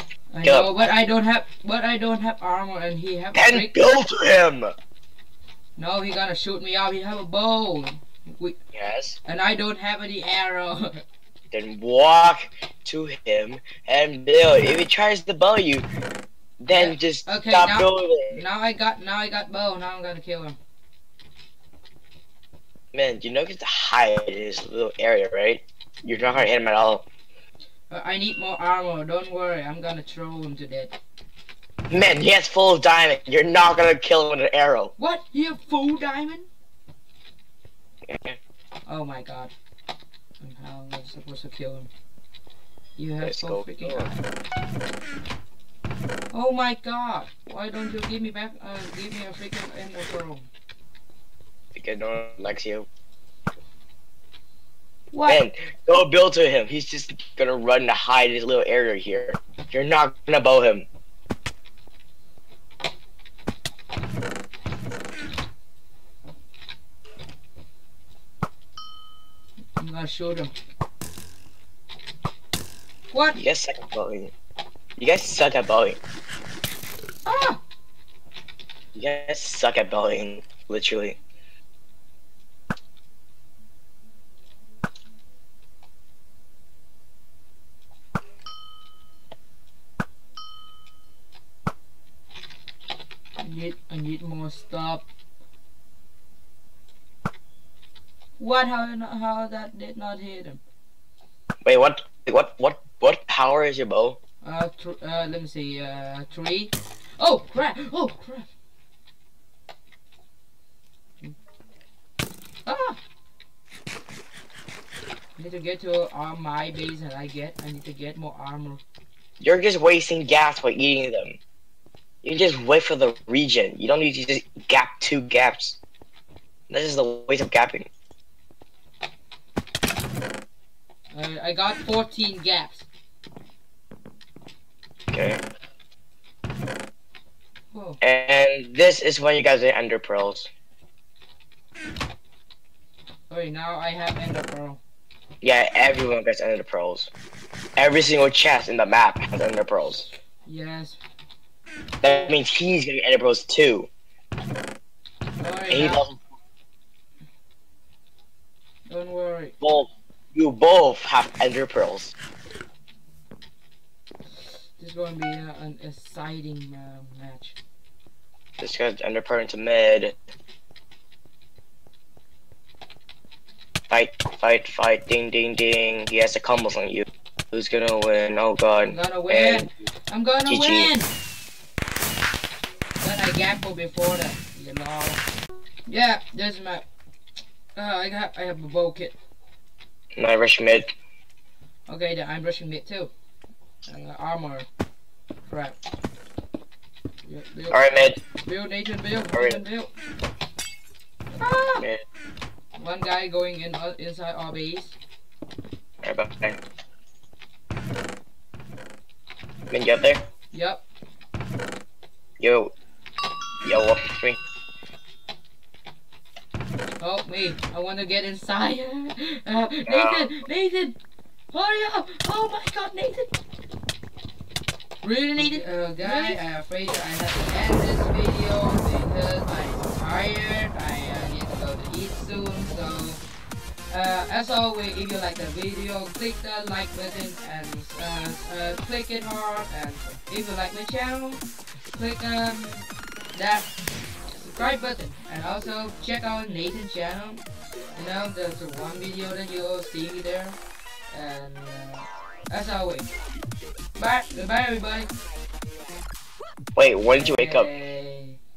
I Kill know, but I don't have, but I don't have armor, and he have. Then go to him. No, he gonna shoot me out. He have a bow, we, Yes. and I don't have any arrow. Then walk to him and build. If he tries to bow you, then just okay, stop now- building. now I got, now I got bow. Now I'm gonna kill him. Man, you know you have to hide in this little area, right? You're not gonna hit him at all. But I need more armor. Don't worry, I'm gonna throw him to death. Man, he has full diamond. You're not gonna kill him with an arrow. What? You have full diamond? Oh my god. How am I supposed to kill him? You have Let's go. freaking. Oh my god! Why don't you give me back? Uh, give me a freaking ender pearl. Because no one likes you. What? Go build to him. He's just gonna run to hide his little area here. You're not gonna bow him. I'm gonna him. What? You guys suck at bowing. You guys suck at bowing. Ah! You guys suck at bowing. Literally. I need, I need more stuff. What? How? How that did not hit him? Wait, what? What? What? What power is your bow? Uh, uh, let me see. Uh, three. Oh crap! Oh crap! Ah! I need to get to uh, my base and I get. I need to get more armor. You're just wasting gas by eating them. You just wait for the region. You don't need to just gap two gaps. This is the waste of gapping. Uh, I got 14 gaps. Okay. Whoa. And this is when you guys are ender pearls. Wait, now I have ender pearl. Yeah, everyone gets ender pearls. Every single chest in the map has ender pearls. Yes. That means he's gonna get ender pearls too. And he now, don't worry. both. You both have ender pearls. This is going to be uh, an exciting uh, match. This guy's ender pearl into mid. Fight, fight, fight, ding, ding, ding. He has a combo on you. Who's gonna win? Oh god. I'm gonna win. And I'm gonna GG. win. But I gambled before that, you know. Yeah, this is my. Uh, I got. I have a bow kit. My rush mid. Okay, then I'm rushing mid too. Uh, armor. Crap. Alright, mid. build, Nathan, build, Alright. Nathan, build. Ah! Mid. One guy going in uh, inside our base. Alright, bye. Mid, you up there? Yep. Yo. Yo, walk with me. Help me. I want to get inside. Uh, Nathan, Nathan. Hurry up. Oh my god, Nathan. Really, Nathan? Uh, guy, I'm afraid I have to end this video because I'm tired. I uh, need to go to eat soon. So, uh, as always, if you like the video, click the like button and uh, uh, click it hard. And if you like my channel, click um, that subscribe button and also check out Nathan's channel. You know, there's one video that you'll see me there. And uh, as always, bye, goodbye everybody. Wait, when did you wake up? Wake